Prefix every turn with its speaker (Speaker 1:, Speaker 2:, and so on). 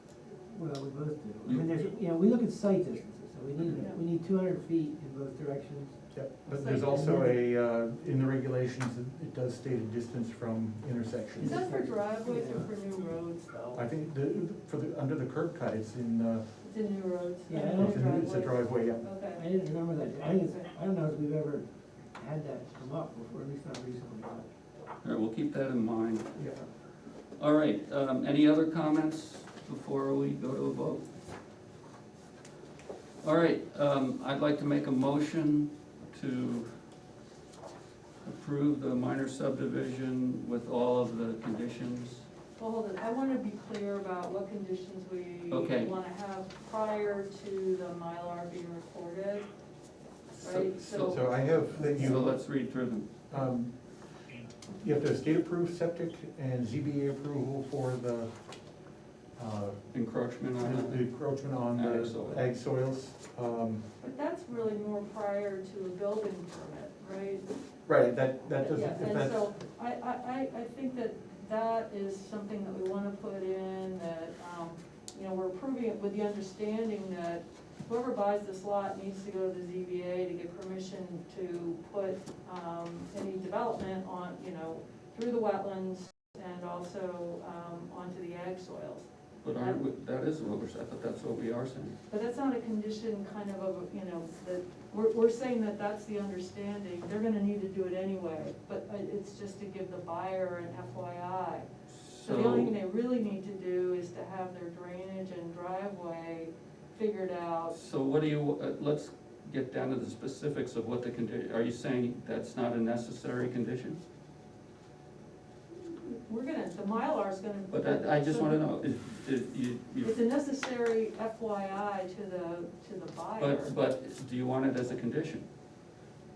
Speaker 1: well, we both do. I
Speaker 2: You-
Speaker 1: mean, there's, you know, we look at site distances, so we need, we need two hundred feet in both directions.
Speaker 3: Yep, but there's also a, uh, in the regulations, it- it does state a distance from
Speaker 4: Is
Speaker 3: intersections.
Speaker 4: that for driveways or for new roads though?
Speaker 3: I think the, for the, under the curb cut, it's in, uh,
Speaker 4: It's in new roads?
Speaker 1: Yeah, I
Speaker 4: New
Speaker 1: don't
Speaker 3: it's in- it's a
Speaker 4: driveways?
Speaker 3: driveway, yeah.
Speaker 1: I
Speaker 4: Okay.
Speaker 1: didn't remember that, I think it's, I don't know if we've ever had that come up before, at least not recently, but.
Speaker 2: All right, we'll keep that in mind.
Speaker 3: Yeah.
Speaker 2: All right, um, any other comments before we go to a vote? All right, um, I'd like to make a motion to approve the minor subdivision with all of the conditions.
Speaker 4: Well, hold it, I wanna be clear about what conditions we
Speaker 2: Okay.
Speaker 4: wanna have prior to the Mylar being recorded.
Speaker 2: So,
Speaker 4: Right,
Speaker 2: so,
Speaker 3: So I have, that you.
Speaker 2: so let's read through them.
Speaker 3: Um, You have to have state-approved septic and ZBA approval for the, uh,
Speaker 2: Encroachment
Speaker 3: the
Speaker 2: on
Speaker 3: the
Speaker 2: it.
Speaker 3: encroachment on
Speaker 2: Mm-hmm. Ag soil.
Speaker 3: the ag soils. Um,
Speaker 4: But that's really more prior to a building permit, right?
Speaker 3: Right, that, that doesn't,
Speaker 4: Yeah,
Speaker 3: if
Speaker 4: And
Speaker 3: that's,
Speaker 4: so, I, I, I, I think that that is something that we wanna put in, that, um, you know, we're approving it with the understanding that whoever buys this lot needs to go to the ZBA to get permission to put, um, any development on, you know, through the wetlands and also, um, onto the ag soils.
Speaker 2: But aren't we, that is what we're, I thought that's what we are saying.
Speaker 4: But that's not a condition kind of, of, you know, that, we're, we're saying that that's the understanding, they're gonna need to do it anyway, but uh, it's just to give the buyer an FYI. So the only thing
Speaker 2: So,
Speaker 4: they really need to do is to have their drainage and driveway figured out.
Speaker 2: so what do you, uh, let's get down to the specifics of what the condi, are you saying that's not a necessary condition?
Speaker 4: We're gonna, the Mylar's gonna.
Speaker 2: But I, I just wanna know, is, is, you,
Speaker 4: It's
Speaker 2: you,
Speaker 4: a necessary FYI to the, to the buyer.
Speaker 2: but, but do you want it as a condition?